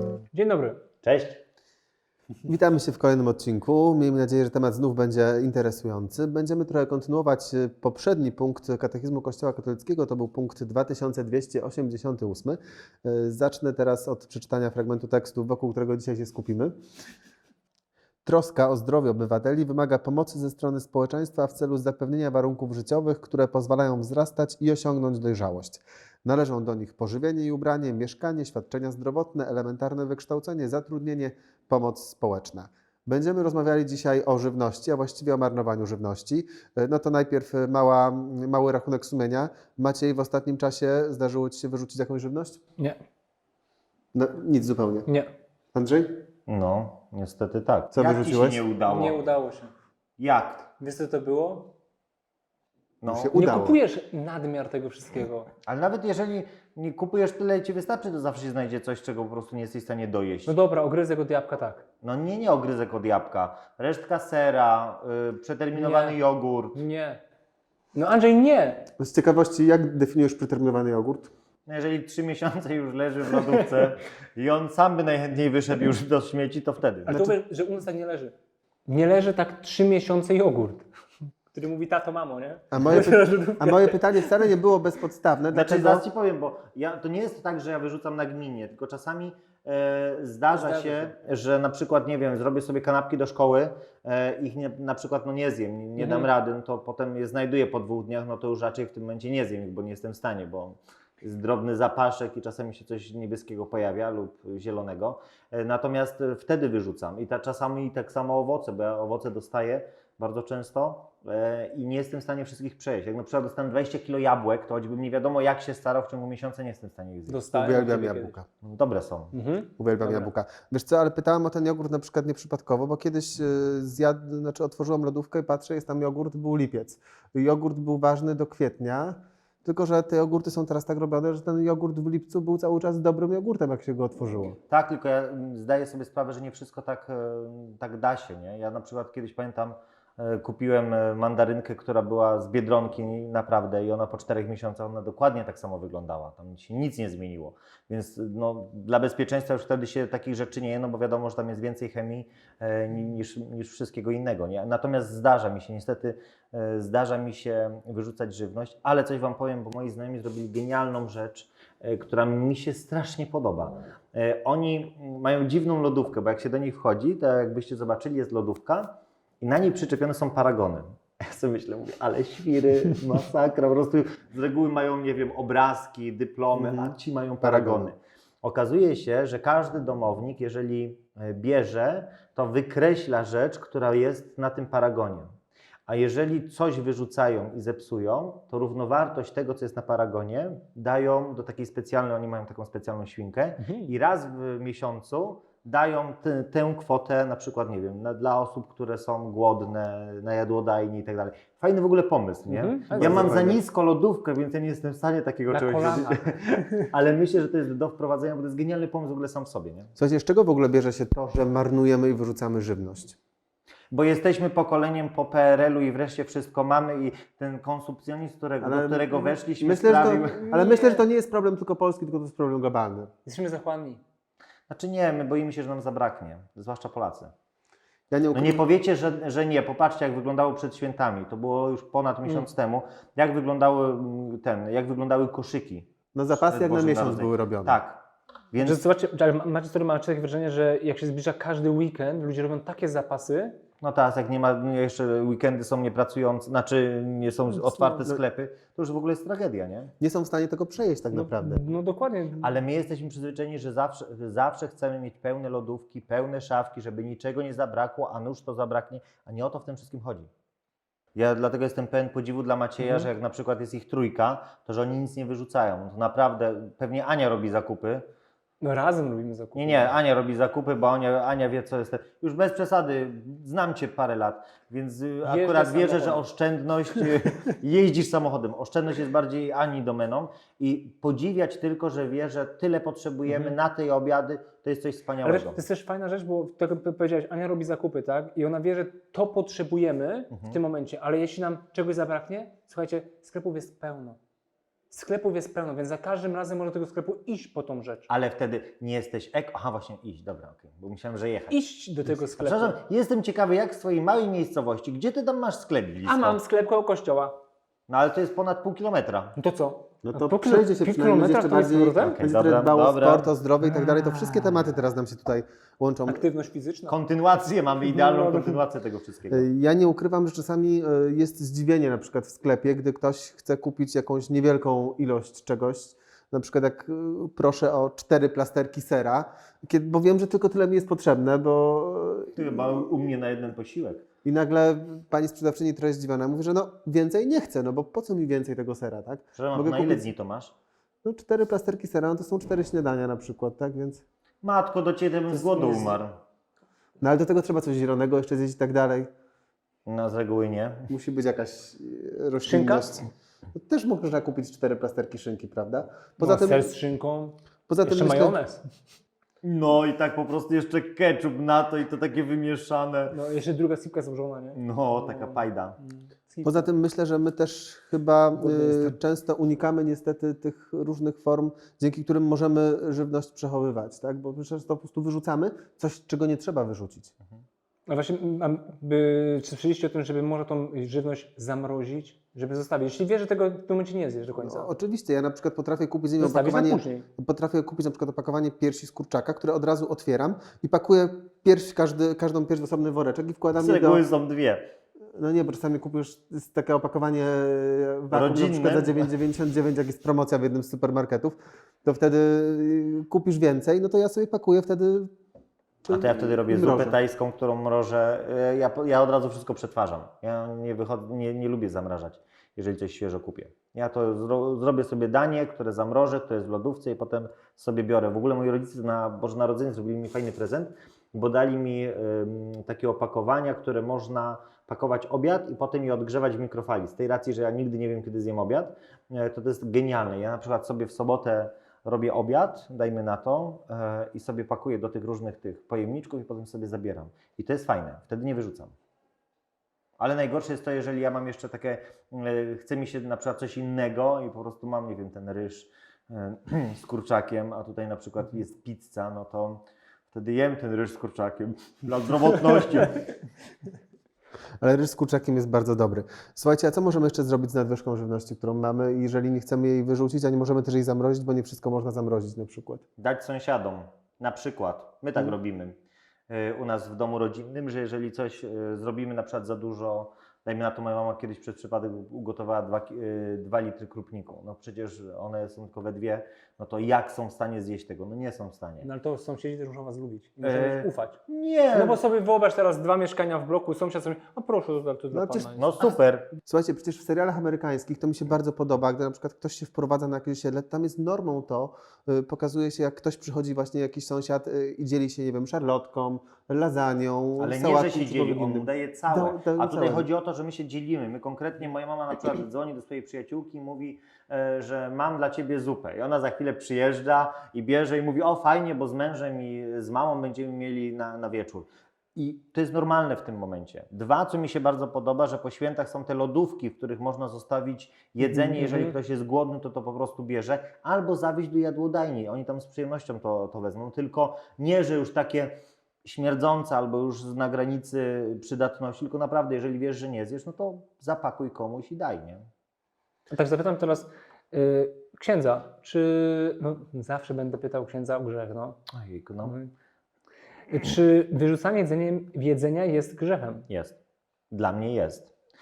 Dzień dobry. Cześć. Witamy się w kolejnym odcinku. Miejmy nadzieję, że temat znów będzie interesujący. Będziemy trochę kontynuować poprzedni punkt Katechizmu Kościoła Katolickiego. To był punkt 2288. Y, Zacznę teraz od przeczytania fragmentu tekstu, wokół którego dzisiaj się skupimy. Troska o zdrowie obywateli wymaga pomocy ze strony społeczeństwa w celu zapewnienia warunków życiowych, które pozwalają wzrastać i osiągnąć dojrzałość. Należą do nich pożywienie i ubranie, mieszkanie, świadczenia zdrowotne, elementarne wykształcenie, zatrudnienie, pomoc społeczna. Będziemy rozmawiali dzisiaj o żywności, a właściwie o marnowaniu żywności. No to najpierw mała, mały rachunek sumienia. Maciej, w ostatnim czasie zdarzyło Ci się wyrzucić jakąś żywność? Nie, No, nic zupełnie. nie, Andrzej? No, niestety tak. Co Jak wyrzuciłeś? Ci się nie udało? nie udało się. Jak? Wiesz co to było? No, Się Nie Udało. kupujesz nadmiar tego wszystkiego. ale nawet jeżeli nie kupujesz tyle i Ci wystarczy, to zawsze się znajdzie coś, czego po prostu nie jesteś w stanie dojeść. No dobra, ogryzek od jabłka tak. No nie, nie ogryzek od jabłka. Resztka sera, y, przeterminowany Nie. jogurt. Nie. No Andrzej, nie. Z ciekawości, jak definiujesz przeterminowany jogurt? No jeżeli trzy miesiące już leży w lodówce i on sam by najchętniej wyszedł już do śmieci, to wtedy. Ale to wiesz, że u nas tak nie leży. Nie leży tak trzy miesiące jogurt, który mówi tato, mamo, nie? A moje, py- a moje pytanie wcale nie było bezpodstawne. Znaczy, Dlaczego? zaraz Ci powiem, bo ja, to nie jest tak, że ja wyrzucam nagminnie, tylko czasami e, zdarza Zdarza się, że na przykład, nie wiem, zrobię sobie kanapki do szkoły, e, ich nie, na przykład no nie zjem, nie, nie Mhm. dam rady, no to potem je znajduję po dwóch dniach, no to już raczej w tym momencie nie zjem ich, bo nie jestem w stanie, bo jest drobny zapaszek i czasami się coś niebieskiego pojawia lub zielonego. E, Natomiast e, wtedy wyrzucam i ta, czasami tak samo owoce, bo ja owoce dostaję bardzo często e, i nie jestem w stanie wszystkich przejść. Jak na przykład dostałem 20 kilo jabłek, to choćbym nie wiadomo jak się starał, w ciągu miesiąca nie jestem w stanie ich zjeść. Dostałem. Uwielbiam jabłka. Dobre są. Mhm. Uwielbiam Dobra. jabłka. Wiesz co, ale pytałem o ten jogurt na przykład nieprzypadkowo, bo kiedyś zjadł, znaczy otworzyłem lodówkę i patrzę, jest tam jogurt, był lipiec. Jogurt był ważny do kwietnia, tylko że te jogurty są teraz tak robione, że ten jogurt w lipcu był cały czas dobrym jogurtem, jak się go otworzyło. Tak, tylko ja mm, zdaję sobie sprawę, że nie wszystko tak, e, tak da się. Nie? Ja na przykład kiedyś pamiętam, kupiłem e, mandarynkę, która była z Biedronki naprawdę i ona po czterech miesiącach ona dokładnie tak samo wyglądała. Tam się nic nie zmieniło. Więc no, dla bezpieczeństwa już wtedy się takich rzeczy nie je, no bo wiadomo, że tam jest więcej chemii e, ni- niż, niż wszystkiego innego. Nie? Natomiast zdarza mi się, niestety e, zdarza mi się wyrzucać żywność, ale coś Wam powiem, bo moi znajomi zrobili genialną rzecz, e, która mi się strasznie podoba. E, Oni mają dziwną lodówkę, bo jak się do nich wchodzi, to jakbyście zobaczyli, jest lodówka i na niej przyczepione są paragony. Ja sobie myślę, mówię, ale świry, masakra, po prostu z reguły mają, nie wiem, obrazki, dyplomy, Mhm. a ci mają Paragony. Okazuje się, że każdy domownik, jeżeli e, bierze, to wykreśla rzecz, która jest na tym paragonie. A jeżeli coś wyrzucają i zepsują, to równowartość tego, co jest na paragonie, dają do takiej specjalnej, oni mają taką specjalną świnkę Mhm. i raz w miesiącu dają tę- tę kwotę, na przykład, nie wiem, na, dla osób, które są głodne, na jadłodajni i tak dalej. Fajny w ogóle pomysł, nie? Mhm. Ja mam za nisko lodówkę, więc ja nie jestem w stanie takiego Na czegoś zrobić. Ale myślę, że to jest do wprowadzenia, bo to jest genialny pomysł w ogóle sam w sobie, nie? Słuchajcie, z czego w ogóle bierze się to, że marnujemy i wyrzucamy żywność? Bo jesteśmy pokoleniem po PRL-u i wreszcie wszystko mamy i ten konsumpcjonizm, którego, do którego weszliśmy, myślę, że sprawił... to, Ale myślę, że to nie jest problem tylko Polski, tylko to jest problem globalny. Jesteśmy zachłanni. Znaczy nie, my boimy się, że nam zabraknie, zwłaszcza Polacy. Ja nie, No nie powiecie, że, że nie. Popatrzcie, jak wyglądało przed świętami. To było już ponad miesiąc temu. Jak wyglądały mm, ten, jak wyglądały koszyki. no zapasy jak na miesiąc były robione. Tak. Więc zobaczcie, ale macie, takie wrażenie, że jak się zbliża każdy weekend, ludzie robią takie zapasy, no teraz jak nie ma, jeszcze weekendy są niepracujące, znaczy nie są otwarte sklepy, to już w ogóle jest tragedia, nie? Nie są w stanie tego przejeść tak no, naprawdę. no dokładnie. Ale my jesteśmy przyzwyczajeni, że zawsze, zawsze chcemy mieć pełne lodówki, pełne szafki, żeby niczego nie zabrakło, a nuż to zabraknie, a nie o to w tym wszystkim chodzi. Ja dlatego jestem pełen podziwu dla Macieja, Mhm. że jak na przykład jest ich trójka, to że oni nic nie wyrzucają. To naprawdę, pewnie Ania robi zakupy. No razem robimy zakupy. Nie, nie, Ania robi zakupy, bo Ania, Ania wie, co jest. Już bez przesady, znam Cię parę lat, więc y, akurat wierzę, że samochodem. oszczędność, y, jeździsz samochodem. Oszczędność jest bardziej Ani domeną i podziwiać tylko, że wie, że tyle potrzebujemy Mhm. na tej obiady, to jest coś Ale wiesz, wspaniałego. to jest też fajna rzecz, bo tak jak powiedziałeś, Ania robi zakupy, tak? I ona wie, że to potrzebujemy w Mhm. tym momencie, ale jeśli nam czegoś zabraknie, słuchajcie, sklepów jest pełno. Sklepów jest pełno, więc za każdym razem można do tego sklepu iść po tą rzecz. Ale wtedy nie jesteś eko. Aha, właśnie iść, dobra, okej, bo myślałem, że jechać. Iść do tego sklepu. Przepraszam, jestem ciekawy, jak w swojej małej miejscowości, gdzie ty tam masz sklep blisko? A mam sklep koło kościoła. No ale to jest ponad pół kilometra. No to co? No to kilo- przejdzie się przynajmniej jeszcze bardziej? Okej, będzie dobra, dbało dobra. sport, o zdrowie i tak dalej. To wszystkie tematy teraz nam się tutaj łączą. Aktywność fizyczna. Kontynuację, mamy idealną No. kontynuację tego wszystkiego. Y, Ja nie ukrywam, że czasami y, jest zdziwienie na przykład w sklepie, gdy ktoś chce kupić jakąś niewielką ilość czegoś, na przykład jak y, proszę o cztery plasterki sera, bo wiem, że tylko tyle mi jest potrzebne, bo Ty chyba u mnie na jeden posiłek. I nagle pani sprzedawczyni trochę zdziwiona mówi, że no więcej nie chcę, no bo po co mi więcej tego sera, tak? Przepraszam, Mogę na ile kupić- dni to masz? No cztery plasterki sera, no to są cztery śniadania na przykład, tak, więc... Matko, do ciebie bym z głodu jest- umarł. No ale do tego trzeba coś zielonego jeszcze zjeść i tak dalej. No z reguły nie. Musi być jakaś e, roślinność. No, Też można kupić cztery plasterki szynki, prawda? Poza no, tym, ser z szynką, poza tym jeszcze myślę, majonez. No i tak po prostu jeszcze ketchup na to i to takie wymieszane. No jeszcze druga sypka złożona, nie? No, taka pajda. Mm. poza tym myślę, że my też chyba y, często unikamy niestety tych różnych form, dzięki którym możemy żywność przechowywać, tak? Bo często po prostu wyrzucamy coś, czego nie trzeba wyrzucić. No właśnie, by, czy słyszeliście o tym, żeby można tą żywność zamrozić, żeby zostawić? Jeśli wiesz, że tego w tym momencie nie zjesz do końca. No, oczywiście, ja na przykład potrafię kupić na opakowanie, potrafię kupić na przykład opakowanie piersi z kurczaka, które od razu otwieram i pakuję pierś, każdy, każdą pierś w osobny woreczek i wkładam Z je do... są dwie. No nie, bo czasami kupisz jest takie opakowanie e, wakum, na przykład za 9,99, jak jest promocja w jednym z supermarketów, to wtedy y, kupisz więcej, no to ja sobie pakuję wtedy. A to ja wtedy robię mrożę. zupę tajską, którą mrożę. E, Ja, ja od razu wszystko przetwarzam. Ja nie, wychodzę, nie, nie lubię zamrażać, jeżeli coś świeżo kupię. Ja to zro, zrobię sobie danie, które zamrożę, które jest w lodówce i potem sobie biorę. W ogóle moi rodzice na Boże Narodzenie zrobili mi fajny prezent, bo dali mi takie opakowania, które można pakować obiad i potem je odgrzewać w mikrofali. Z tej racji, że ja nigdy nie wiem, kiedy zjem obiad, e, to to jest genialne. Ja na przykład sobie w sobotę robię obiad, dajmy na to, e, i sobie pakuję do tych różnych tych pojemniczków i potem sobie zabieram. I to jest fajne, wtedy nie wyrzucam. Ale najgorsze jest to, jeżeli ja mam jeszcze takie, e, chce mi się na przykład coś innego i po prostu mam, nie wiem, ten ryż e, z kurczakiem, a tutaj na przykład jest pizza, no to wtedy jem ten ryż z kurczakiem dla zdrowotności. Ale ryż z kurczakiem jest bardzo dobry. Słuchajcie, a co możemy jeszcze zrobić z nadwyżką żywności, którą mamy, jeżeli nie chcemy jej wyrzucić, a nie możemy też jej zamrozić, bo nie wszystko można zamrozić na przykład. Dać sąsiadom, na przykład. My tak Mhm. robimy y, u nas w domu rodzinnym, że jeżeli coś y, zrobimy na przykład za dużo, dajmy na to, moja mama kiedyś przez przypadek ugotowała dwa, ki- y, dwa litry krupniku. No przecież one są tylko we dwie, no to jak są w stanie zjeść tego? No nie są w stanie. No ale to sąsiedzi też muszą was lubić. I muszą E, wam ufać. Nie, No bo sobie wyobraź teraz dwa mieszkania w bloku, sąsiad sobie, a proszę, to, to dla No, pana. no super. Słuchajcie, przecież w serialach amerykańskich to mi się bardzo podoba, gdy na przykład ktoś się wprowadza na jakieś osiedle, tam jest normą to, y, pokazuje się jak ktoś przychodzi właśnie jakiś sąsiad y, i dzieli się, nie wiem, szarlotką, lasagną, Ale nie, że się dzieli, on mu daje całe. Da- daje A tutaj całe. chodzi o to, że my się dzielimy. My konkretnie, moja mama na przykład dzwoni do swojej przyjaciółki i mówi, e, że mam dla ciebie zupę. I ona za chwilę przyjeżdża i bierze i mówi, o fajnie, bo z mężem i z mamą będziemy mieli na, na wieczór. I to jest normalne w tym momencie. Dwa, co mi się bardzo podoba, że po świętach są te lodówki, w których można zostawić jedzenie. Mhm, Jeżeli mhm. ktoś jest głodny, to to po prostu bierze. Albo zawieźć do jadłodajni. Oni tam z przyjemnością to, to wezmą. Tylko nie, że już takie śmierdzące albo już na granicy przydatności, tylko naprawdę, jeżeli wiesz, że nie zjesz, no to zapakuj komuś i daj, nie? Tak zapytam teraz y, księdza, czy, no zawsze będę pytał księdza o grzech, no. Ojejku, no. Czy wyrzucanie jedzenia, jedzenia jest grzechem? Jest. Dla mnie jest.